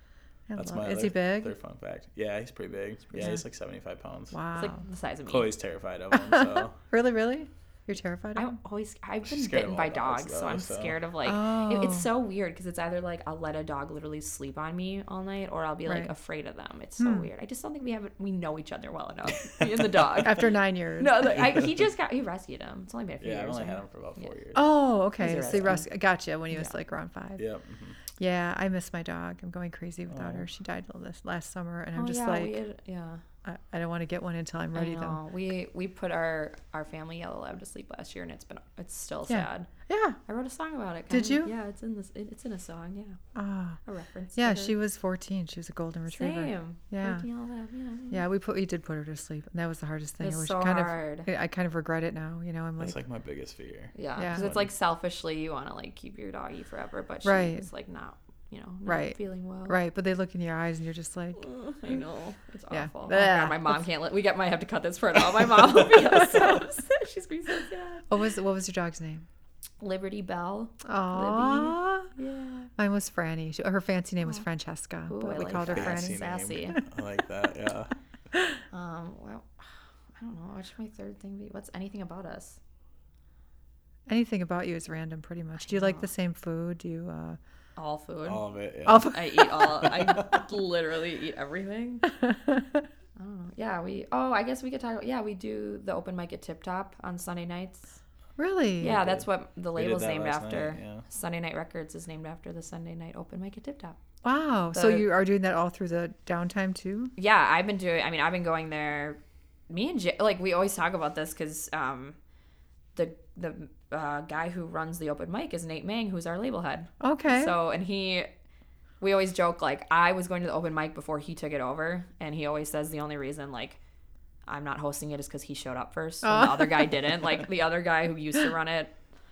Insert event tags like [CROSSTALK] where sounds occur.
Dogs. I That's my Is other, he big? Third fun fact. Yeah, he's pretty big. yeah, big. he's like 75 pounds. Wow. It's like the size of me. Chloe's terrified of him, so [LAUGHS] Really, really? You're terrified of I'm always I've been She's scared of bitten by dogs, dogs, so I'm so- scared of like it- Oh. it's so weird because it's either like I'll let a dog literally sleep on me all night or I'll be like Right. afraid of them. It's so Hmm. weird. I just don't think we have we know each other well enough. [LAUGHS] Me and the dog. After nine years. no, like, I, he [LAUGHS] just got he rescued him. It's only been a few years. yeah, I've only right? had him for about four Yeah. years. Oh, okay. He's a So you rescue. gotcha when he was Yeah. like around five. Yep. mhm. Yeah, I miss my dog. I'm going crazy without Oh. her. She died this last summer, and I'm Oh, just yeah, like, had- yeah. I, I don't want to get one until I'm ready though. We we put our our family yellow lab to sleep last year, and it's been it's still Yeah. sad. Yeah. I wrote a song about it. Did kinda- you? Yeah, it's in this. It, it's in a song. Yeah, Ah. a reference. Yeah, she was 14. She was a golden retriever. Same. Yeah. Working yellow lab, yeah. Yeah, we put we did put her to sleep, and that was the hardest thing. It's I wish so kind hard. of I I kind of regret it now. You know, I'm like, That's like my biggest fear. Yeah, Yeah. because it's like selfishly you want to like keep your doggy forever, but she's Right. like not, you know, not Right. feeling well. right, but they look in your eyes, and you're just like, Ugh, I know it's Yeah. awful. Oh, Blah. My mom can't let. We get might have to cut this part out. My mom will be [LAUGHS] so. She's gonna be so sad. what was what was your dog's name? Liberty Bell. Aww. Yeah. Mine was Franny. She, her fancy name was Francesca, Ooh, but I we like called her that. Fancy Franny. Sassy. I like that. Yeah. [LAUGHS] Um. Well, I don't know. What should my third thing be? What's anything about us? Anything about you is random, pretty much. Do you like the same food? Do you? uh All food. All of it. Yeah. all f- I eat all. I [LAUGHS] literally eat everything. [LAUGHS] I don't know. Yeah, we. Oh, I guess we could talk. About, yeah, we do the open mic at Tip Top on Sunday nights. really? Yeah, that's what the label's named after. night, yeah. Sunday Night Records is named after the Sunday Night Open Mic at Tip Top. Wow. so you are doing that all through the downtime too? Yeah, I've been doing. I mean, I've been going there. Me and Jay, like we always talk about this because um, the the uh, guy who runs the open mic is Nate Mang, who's our label head. Okay. So and he, we always joke like I was going to the open mic before he took it over, and he always says the only reason like I'm not hosting it is because he showed up first, and Oh. the other guy didn't. [LAUGHS] Like the other guy who used to run it,